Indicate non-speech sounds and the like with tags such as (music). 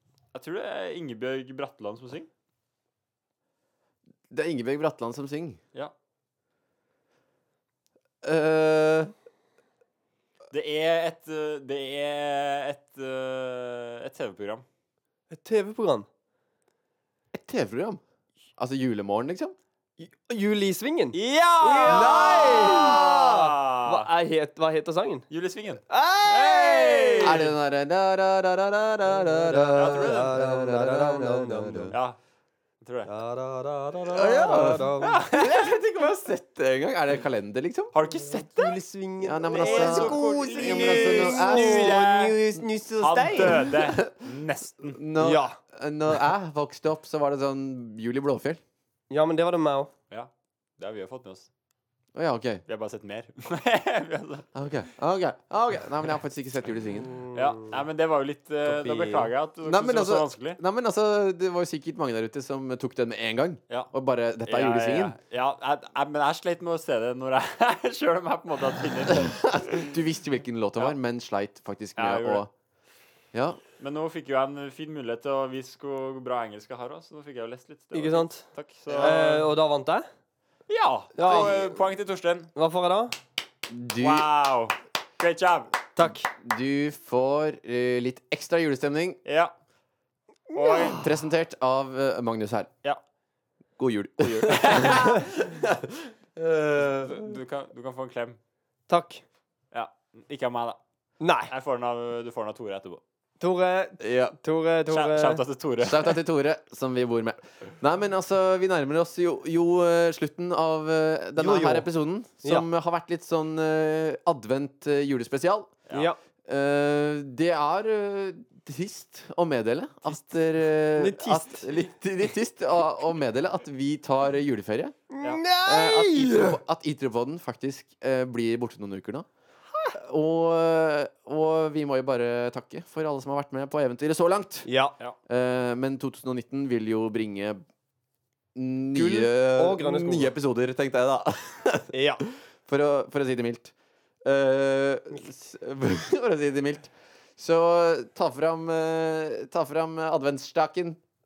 Jeg tror det er Ingebjørg Bratland som synger. Det er Ingebjørg Bratland som synger. Ja. Eh, Det er et eh, Det er et, eh, et TV-program. Et TV-program. et TV-program. Altså Julemorgen, liksom? Ju- Julisvingen. Ja! Hva, Nei! er het, hva heter sangen? Julesvingen. Hey! Er det den derre Ja, jeg tror det. Jeg vet ikke om jeg har sett det engang. Er det kalender, liksom? Har du ikke sett det? Julesvingen. Ja, nei, men altså- Det er så koselig. Ja, men altså, nå- Snurre. Han døde (laughs) nesten. Når, Ja. når jeg vokste opp, så var det sånn jul i Blåfjell. Ja, men det var det meg òg. Ja. Det har vi jo fått med oss. Å ja, OK. Vi har bare (laughs) sett mer. (laughs) Vi har sett- ok, ok, ok Nei, men jeg har faktisk ikke sett jul i svingen. Mm. ja. Nei, men det var jo litt eh, Da Kopi. beklager jeg at du Nei, syntes men det var så altså- vanskelig. Nei, men altså, det var jo sikkert mange der ute som tok den med en gang. Ja. Og bare 'Dette er Ja, julesvingen'. Ja, ja. ja jeg, jeg, men jeg slet med å se det når jeg (laughs) Sjøl om jeg på en måte hadde funnet det. (laughs) Du visste hvilken låt det var, men sleit faktisk Ja, jeg med å gjorde Ja. Men nå fikk jo jeg en fin mulighet til å vise hvor bra engelsk jeg har òg, så nå fikk jeg jo lest litt. Det var Ikke sant? fint. Takk. Så Eh, og da vant jeg. ja. ja. og, eh, Poeng til Torstein. Hva får jeg da? Du, Wow. Great job. Takk. du får eh, litt ekstra julestemning Ja. Og presentert av eh, Magnus her. Ja. God jul. du, du, kan, du kan få en klem. Takk. Ja. Ikke av meg, da. Nei. Jeg får den av, du får den av Tore etterpå. Tore, (laughs) Ja. Tore, Tore. Shout-out til Tore. Shout-out til Tore, som vi bor med. Nei, men altså, vi nærmer oss jo, jo eh, slutten av eh, denne Jo, jo. her episoden, som har vært litt sånn eh, advent eh, julespesial. Ja. Eh, det er eh, trist å meddele at eh, Litt trist. At, litt, litt trist å, å meddele at vi tar juleferie. Eh, at Nei! Itro- at Itropodden faktisk eh, blir borte noen uker nå. Eh, Og, eh, og vi må jo bare takke for alle som har vært med på eventyret så langt. Ja. Eh, men 2019 vil jo bringe Gull nye, og grønne skoger. nye episoder, tenkte jeg da. (laughs) (laughs) Ja. For å, for å si det mildt. Eh, s- (laughs) for å si det mildt. Så ta fram, eh, ta fram adventsstaken.